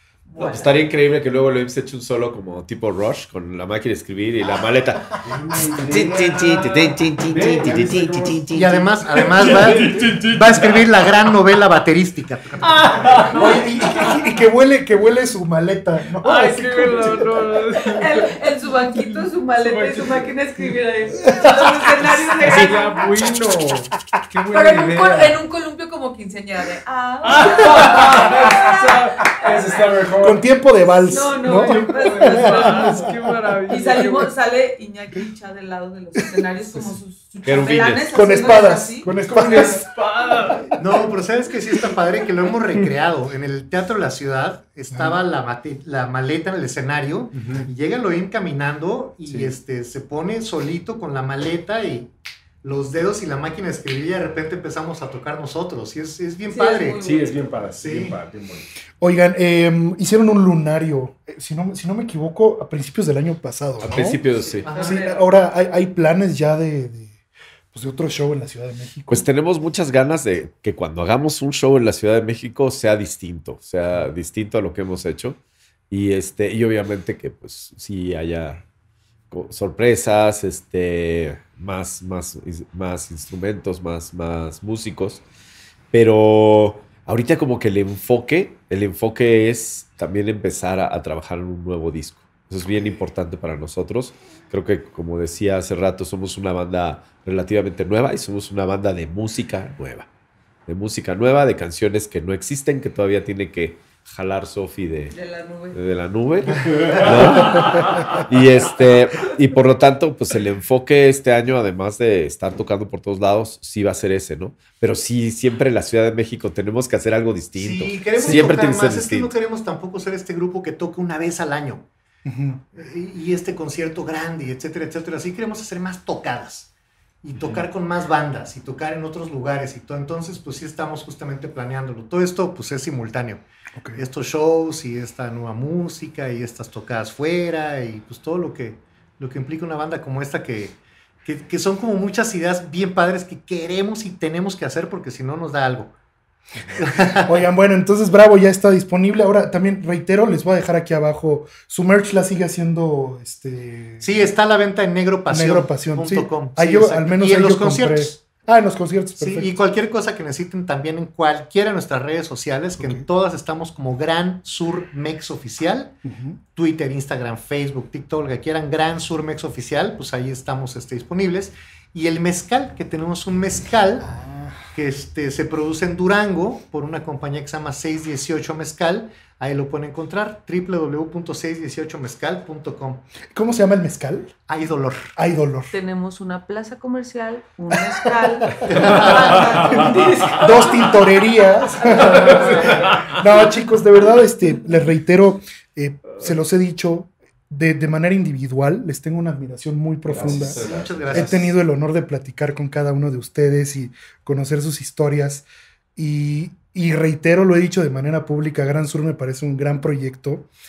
No, pues estaría increíble que luego lo se eche un solo como tipo Rush con la máquina de escribir y la maleta. Y además, además va, va a escribir la gran novela baterística. Oye, y, y- y que huele, que huele su maleta. en su banquito, su maleta y su máquina de escribir ahí. Los escenarios de Sería bueno. Qué Pero en un, idea. en un columpio como quinceañera de. Ah, Con tiempo de vals. no, ¿no? no. Ah, qué maravilla. Y salimos, sale Iñaki y Cha del lado de los escenarios como sus, sus Con espadas. así. Con espadas. espada. No, pero sabes que sí está padre que lo hemos recreado. En el Teatro de la Ciudad estaba la, mate- la maleta en el escenario y llega Elohim caminando y Sí. este, se pone solito con la maleta y los dedos y la máquina de escribir y de repente empezamos a tocar nosotros. Y es, es bien Sí, padre. es Sí, es bien padre. Sí. Bien padre, bien. Oigan, eh, hicieron un lunario, eh, si no, si no me equivoco, a principios del año pasado. Al ¿no? principio sí. Ahora hay, hay planes ya de, de, pues, de otro show en la Ciudad de México. Pues tenemos muchas ganas de que cuando hagamos un show en la Ciudad de México sea distinto, sea distinto a lo que hemos hecho. Y este, y obviamente que pues sí haya sorpresas, este, más, más, más instrumentos, más, más músicos. Pero ahorita como que el enfoque, el enfoque es también empezar a, a trabajar en un nuevo disco. Eso es bien importante para nosotros. Creo que, como decía hace rato, somos una banda relativamente nueva y somos una banda de música nueva. De música nueva, de canciones que no existen, que todavía tiene que jalar Sofi de, De la nube. de la nube. ¿no? Y este, y por lo tanto, pues el enfoque este año, además de estar tocando por todos lados, sí va a ser ese, ¿no? Pero sí, siempre en la Ciudad de México tenemos que hacer algo distinto. Sí, queremos siempre tocar más. Es que no queremos tampoco ser este grupo que toca una vez al año. Ujú. y y este concierto grande, etcétera, etcétera. Así queremos hacer más tocadas y tocar con más bandas y tocar en otros lugares y todo. Entonces, pues sí estamos justamente planeándolo. Todo esto, pues es simultáneo. Estos shows y esta nueva música y estas tocadas fuera y pues todo lo que, lo que implica una banda como esta que, que, que son como muchas ideas bien padres que queremos y tenemos que hacer porque si no nos da algo. Oigan, bueno, entonces Bravo ya está disponible. Ahora también reitero, les voy a dejar aquí abajo. Su merch la sigue haciendo este. Sí, está a la venta en negropasión. Negro. Sí. Sí, al menos y en los compré. Ah, en los conciertos, Sí, perfecto. y cualquier cosa que necesiten también en cualquiera de nuestras redes sociales, que en todas estamos como Gran Sur Mex Oficial. Twitter, Instagram, Facebook, TikTok, lo que quieran, Gran Sur Mex Oficial, pues ahí estamos este, disponibles. Y el mezcal, que tenemos un mezcal Ah, que este, se produce en Durango por una compañía que se llama 618 Mezcal, ahí lo pueden encontrar, www.618mezcal.com. ¿Cómo se llama el mezcal? Hay dolor. Hay dolor. Tenemos una plaza comercial, un mezcal. Dos tintorerías. no, chicos, de verdad, este, les reitero, eh, se los he dicho de, de manera individual, les tengo una admiración muy profunda. Gracias. Muchas He gracias. tenido el honor de platicar con cada uno de ustedes y conocer sus historias. Y, y reitero, lo he dicho de manera pública, Gran Sur me parece un gran proyecto.